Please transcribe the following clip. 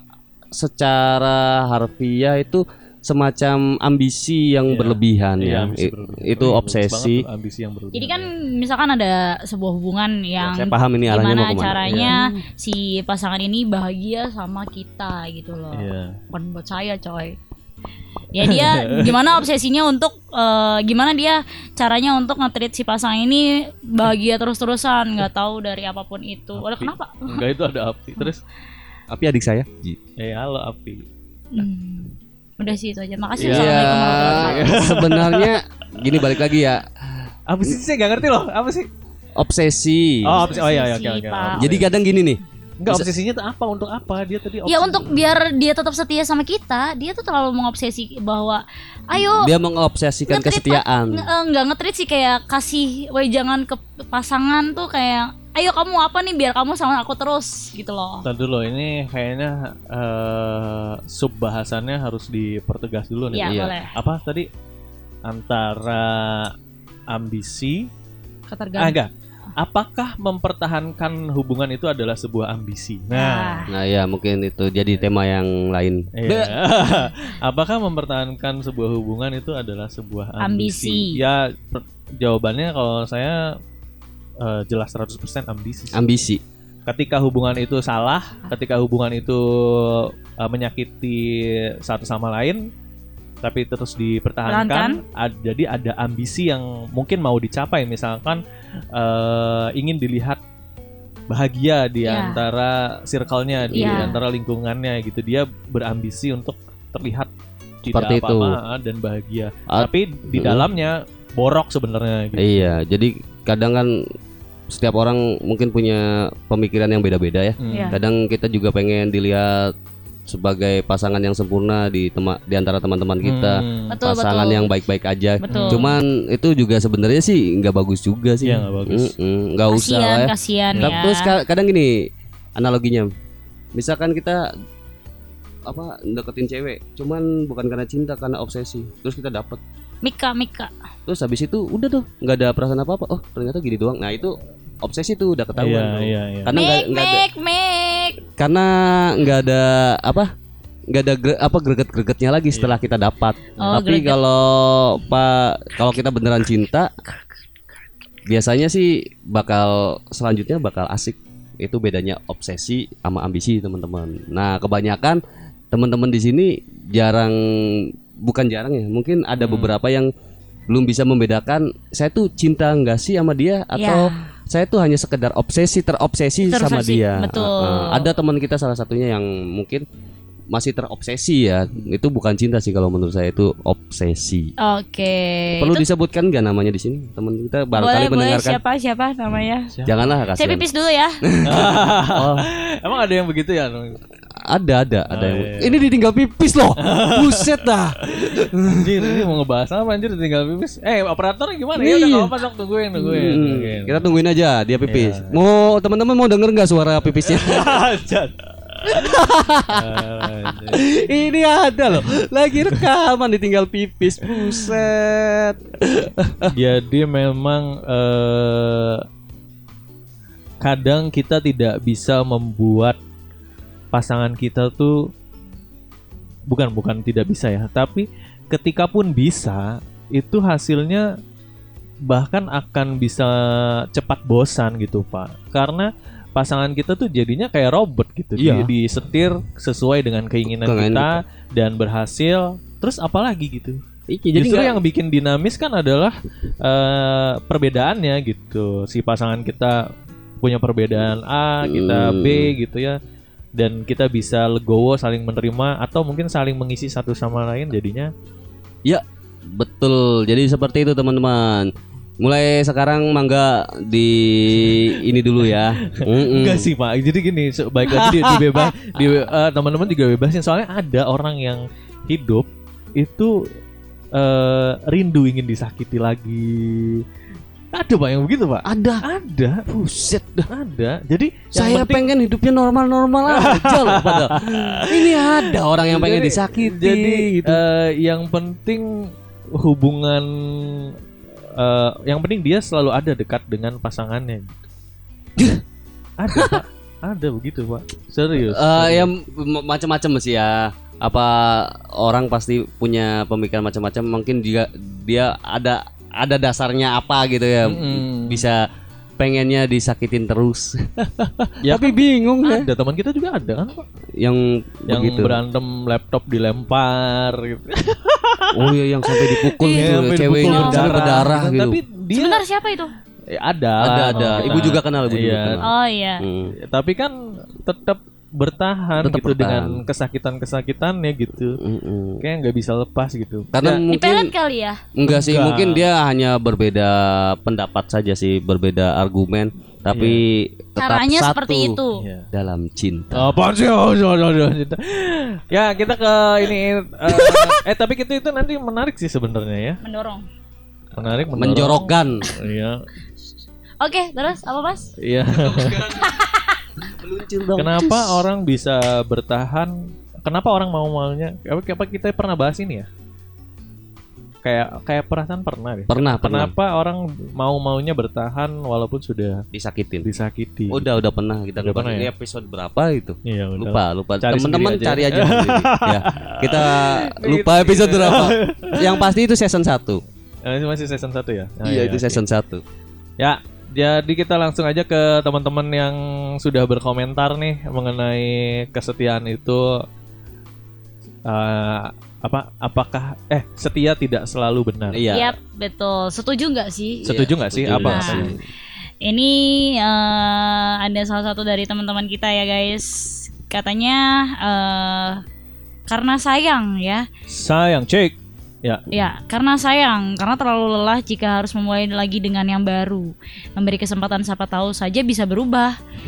secara harfiah itu semacam ambisi yang Iya. berlebihan Iya, ya. ambisi berlebihan. itu Bagus obsesi. ambisi yang berlebihan Jadi kan misalkan ada sebuah hubungan yang saya paham ini arahnya mau gimana ke mana. caranya si pasangan ini bahagia sama kita gitu loh. Iya. Bukan buat saya coy. Ya dia gimana obsesinya untuk eh, gimana dia caranya untuk nge-treat si pasangan ini bahagia terus-terusan nggak tahu dari apa pun itu. Waduh kenapa? enggak itu ada api terus Tapi adik saya. eh halo api Hmm. Udah sih itu aja. Makasih. Assalamualaikum warahmatullahi wabarakatuh. sebenarnya gini balik lagi ya. apa sih saya nggak ngerti loh apa sih Obsesi. oh obsesi oh iya iya, oke. Jadi kadang gini nih. Enggak obsesinya tuh apa untuk apa dia tadi Ya obsesi. untuk biar dia tetap setia sama kita, dia tuh terlalu mengobsesi bahwa ayo Dia mengobsesikan kesetiaan. nge- eh, nggak nge-treat sih kayak kasih jangan ke pasangan tuh kayak ayo kamu apa nih biar kamu sama aku terus gitu loh. Ntar dulu ini kayaknya eh, sub bahasannya harus dipertegas dulu nih. Iya, Iya. boleh. Apa tadi antara ambisi ah Ketergantungan. enggak apakah mempertahankan hubungan itu adalah sebuah ambisi nah Nah ya mungkin itu jadi tema yang lain. Iya. apakah mempertahankan sebuah hubungan itu adalah sebuah Ambisi. ambisi, ya per- jawabannya kalau saya eh, jelas 100% ambisi sih. Ambisi. ketika hubungan itu salah, ketika hubungan itu uh, menyakiti satu sama lain, tapi terus dipertahankan, ad- jadi ada ambisi yang mungkin mau dicapai, misalkan uh, ingin dilihat bahagia di Ya. antara circle-nya, di Ya. antara lingkungannya gitu, dia berambisi untuk terlihat Seperti tidak itu. apa-apa dan bahagia, Ah, tapi di dalamnya borok sebenarnya. Gitu. Iya, jadi kadang kan setiap orang mungkin punya pemikiran yang beda-beda ya. Hmm. Iya. Kadang kita juga pengen dilihat sebagai pasangan yang sempurna di tema di antara teman-teman kita. Hmm. Betul pasangan betul. yang baik-baik aja. Betul. Cuman itu juga sebenarnya sih nggak bagus juga sih. Iya, nggak bagus. Nggak usah lah ya. kasihan Tapi ya. Terus ka- kadang gini analoginya, misalkan kita apa deketin cewek, cuman bukan karena cinta, karena obsesi. Terus kita dapet, Mika Mika. terus habis itu udah tuh nggak ada perasaan apa apa. Oh ternyata gini doang. Nah itu obsesi tuh udah ketahuan. Iya, tuh. iya, iya. Karena nggak Mik nggak ada, Mik. karena nggak ada apa nggak ada gre- apa greget-gregetnya lagi setelah kita dapat. Oh, Tapi kalau pak kalau kita beneran cinta, biasanya sih bakal selanjutnya bakal asik. Itu bedanya obsesi sama ambisi teman-teman. Nah kebanyakan teman-teman di sini jarang bukan jarang ya, mungkin ada Hmm. beberapa yang belum bisa membedakan saya tuh cinta nggak sih sama dia atau Ya. Saya tuh hanya sekedar obsesi terobsesi sama Terobsesi, dia. betul. Uh, uh, ada teman kita salah satunya yang mungkin masih terobsesi ya. Itu bukan cinta sih kalau menurut saya itu obsesi. Oke. Perlu Itu disebutkan nggak namanya di sini? Teman kita barangkali boleh boleh mendengarkan. siapa siapa namanya? Janganlah Saya kasihan. pipis dulu ya. Oh, Emang ada yang begitu ya? Ada ada ada yang iya. ini ditinggal pipis loh buset dah Anjir, ini mau ngebahas apa anjir tinggal pipis. Eh, operatornya gimana? Ya udah Iya. enggak apa-apa sok tungguin, tungguin. Hmm, tungguin. kita tungguin aja dia pipis Iya. mau teman-teman mau denger nggak suara pipisnya ini ada loh lagi rekaman ditinggal pipis buset Jadi memang eh, kadang kita tidak bisa membuat pasangan kita tuh bukan bukan tidak bisa ya, tapi ketika pun bisa itu hasilnya bahkan akan bisa cepat bosan gitu pak karena pasangan kita tuh jadinya kayak robot gitu di- Iya. disetir sesuai dengan keinginan Keinginan kita dan berhasil terus apalagi gitu Iya, jadi Justru nggak- yang bikin dinamis kan adalah eh, perbedaannya gitu. Si pasangan kita punya perbedaan A, kita Hmm. B gitu ya. Dan kita bisa legowo saling menerima atau mungkin saling mengisi satu sama lain jadinya Betul. Jadi seperti itu teman-teman. Mulai sekarang mangga di ini dulu ya. Mm-mm. enggak sih Pak. Jadi gini, baik lagi di, dibebas di eh, teman-teman juga bebasin soalnya ada orang yang hidup itu eh, rindu ingin disakiti lagi. Ada Pak yang begitu Pak? Ada. Ada. Buset dah. Ada. Jadi yang Saya penting- pengen hidupnya normal-normal aja loh padahal. Ini ada orang yang pengen Jadi- disakiti Jadi gitu. eh, yang penting hubungan eh, yang penting dia selalu ada dekat dengan pasangannya. Ada pak, ada begitu pak. Serius. Eh, ya m- macam-macam sih ya. Apa orang pasti punya pemikiran macam-macam. Mungkin juga dia ada ada dasarnya apa gitu ya. Mm-mm. Bisa pengennya disakitin terus. Ya Tapi bingung ya. ada teman kita juga ada kan pak, Yang yang begitu. berantem laptop dilempar. Gitu. Oh iya yang sampai dipukul Iya, gitu sampai ceweknya dipukul sampai berdarah gitu. Tapi dia Sebentar siapa itu? Eh, ada, Ada, ada. Oh, Ibu juga kenal, ibu juga Iya. kenal. Oh iya. Hmm. Tapi kan tetap bertahan Tetap gitu bertahan. dengan kesakitan-kesakitannya gitu. Mm-mm. Kayak nggak bisa lepas gitu. Karena Ya, mungkin kali ya? enggak sih, Enggak. mungkin dia hanya berbeda pendapat saja sih, berbeda argumen, tapi tetap Caranya satu seperti itu. Iya. dalam cinta. Apaan sih? Oh, oh, oh, oh, cinta. Ya kita ke ini eh, eh tapi itu itu nanti menarik sih sebenarnya ya. Mendorong. Menarik, mendorong. Menjorokkan. Iya. Oke, terus apa mas? Iya. Kenapa orang bisa bertahan? Kenapa orang mau maunya? Apa kita pernah bahas ini ya? Kayak kayak perasaan pernah deh. Pernah, pernah Kenapa orang mau maunya bertahan walaupun sudah disakitin. disakiti? Udah udah pernah kita Udah pernah Ini ya? episode berapa itu? Iya, udah. Lupa, lupa. Teman-teman cari aja ya. Kita lupa episode berapa. Yang pasti itu season 1. Eh, Ini masih season 1 ya? Ah, Iya, itu oke. season 1. Ya, jadi kita langsung aja ke teman-teman yang sudah berkomentar nih mengenai kesetiaan itu eh, apa apakah eh setia tidak selalu benar. Iya. Yap, betul. Setuju nggak sih? Setuju nggak sih? Apa? nggak sih? Ini eh, ada salah satu dari teman-teman kita ya guys. Katanya eh, karena sayang ya. Sayang, cek. Ya, Ya, karena sayang, karena terlalu lelah jika harus memulai lagi dengan yang baru. Memberi kesempatan siapa tahu saja bisa berubah.